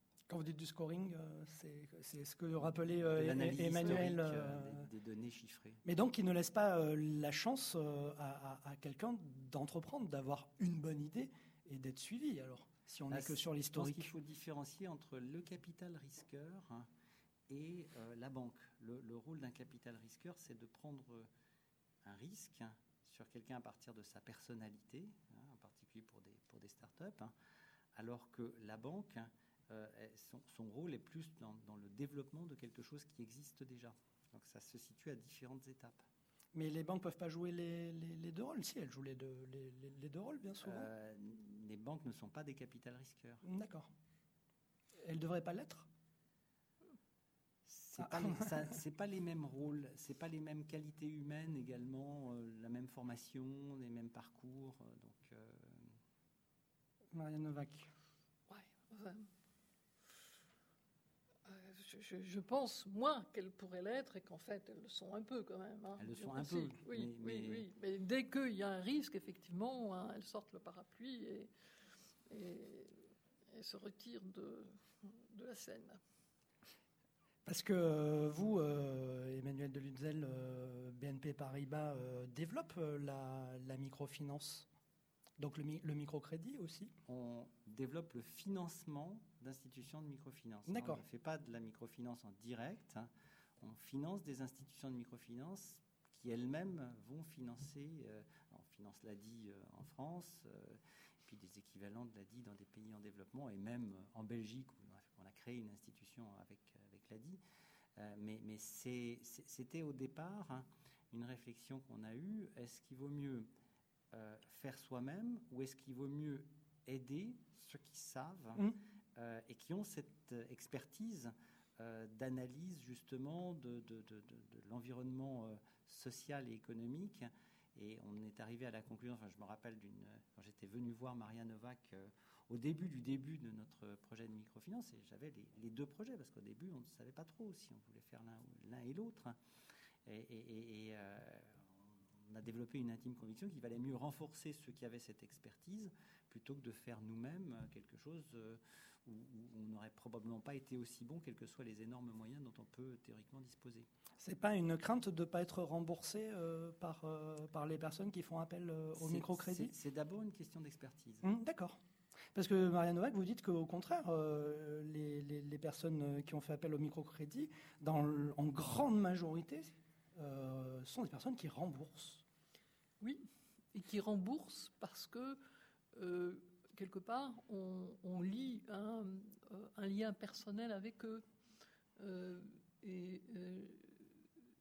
Quand vous dites du scoring, c'est ce que rappelait Emmanuel. Des, des, données chiffrées. Mais donc, il ne laisse pas la chance à, à, quelqu'un d'entreprendre, d'avoir une bonne idée et d'être suivi. Alors, si on n'est que sur l'historique. Il faut différencier entre le capital risqueur. Et euh, la banque. Le, rôle d'un capital risqueur, c'est de prendre un risque sur quelqu'un à partir de sa personnalité, hein, en particulier pour des, pour des startups, hein, alors que la banque, euh, son, rôle est plus dans, le développement de quelque chose qui existe déjà. Donc ça se situe à différentes étapes. Mais les banques ne peuvent pas jouer les, les, deux rôles. Si, elles jouent les deux, les, deux rôles, bien souvent. Euh, les banques ne sont pas des capital risqueurs. D'accord. Elles ne devraient pas l'être c'est pas, les, pas les mêmes rôles, c'est pas les mêmes qualités humaines également, euh, la même formation, les mêmes parcours. Euh, donc, euh... Maria Novak. Ouais, je, pense, moins qu'elles pourraient l'être et qu'en fait, elles le sont un peu quand même. Hein. elles le sont un peu. Oui, mais, oui, oui. Mais dès qu'il y a un risque, effectivement, hein, elles sortent le parapluie et, et, se retirent de, de la scène. Parce que euh, vous, euh, Emmanuel Delunzel, euh, BNP Paribas, développe la, microfinance, donc le, microcrédit aussi On développe le financement d'institutions de microfinance. D'accord. On ne fait pas de la microfinance en direct. Hein. On finance des institutions de microfinance qui elles-mêmes vont financer, on finance l'ADI en France, et puis des équivalents de l'ADI dans des pays en développement, et même en Belgique, où on a créé une institution avec l'a dit. Euh, mais, mais c'était au départ hein, une réflexion qu'on a eue. Est-ce qu'il vaut mieux euh, faire soi-même ou est-ce qu'il vaut mieux aider ceux qui savent mmh. euh, et qui ont cette expertise d'analyse justement de, de, de, de l'environnement social et économique? Et on est arrivé à la conclusion, enfin je me rappelle d'une, quand j'étais venu voir Maria Novak au début du début de notre projet de microfinance, et j'avais les, deux projets, parce qu'au début, on ne savait pas trop si on voulait faire l'un et l'autre. Et, euh, on a développé une intime conviction qu'il valait mieux renforcer ceux qui avaient cette expertise plutôt que de faire nous-mêmes quelque chose euh, où, on n'aurait probablement pas été aussi bon, quels que soient les énormes moyens dont on peut théoriquement disposer. C'est pas une crainte de ne pas être remboursé euh, par, par les personnes qui font appel au microcrédit? C'est d'abord une question d'expertise. Hum, d'accord. Parce que Maria Novak, vous dites qu'au contraire, euh, les, personnes qui ont fait appel au microcrédit, en grande majorité, euh, sont des personnes qui remboursent. Oui, et qui remboursent parce que, euh, quelque part, on, lie un, un, lien personnel avec eux. et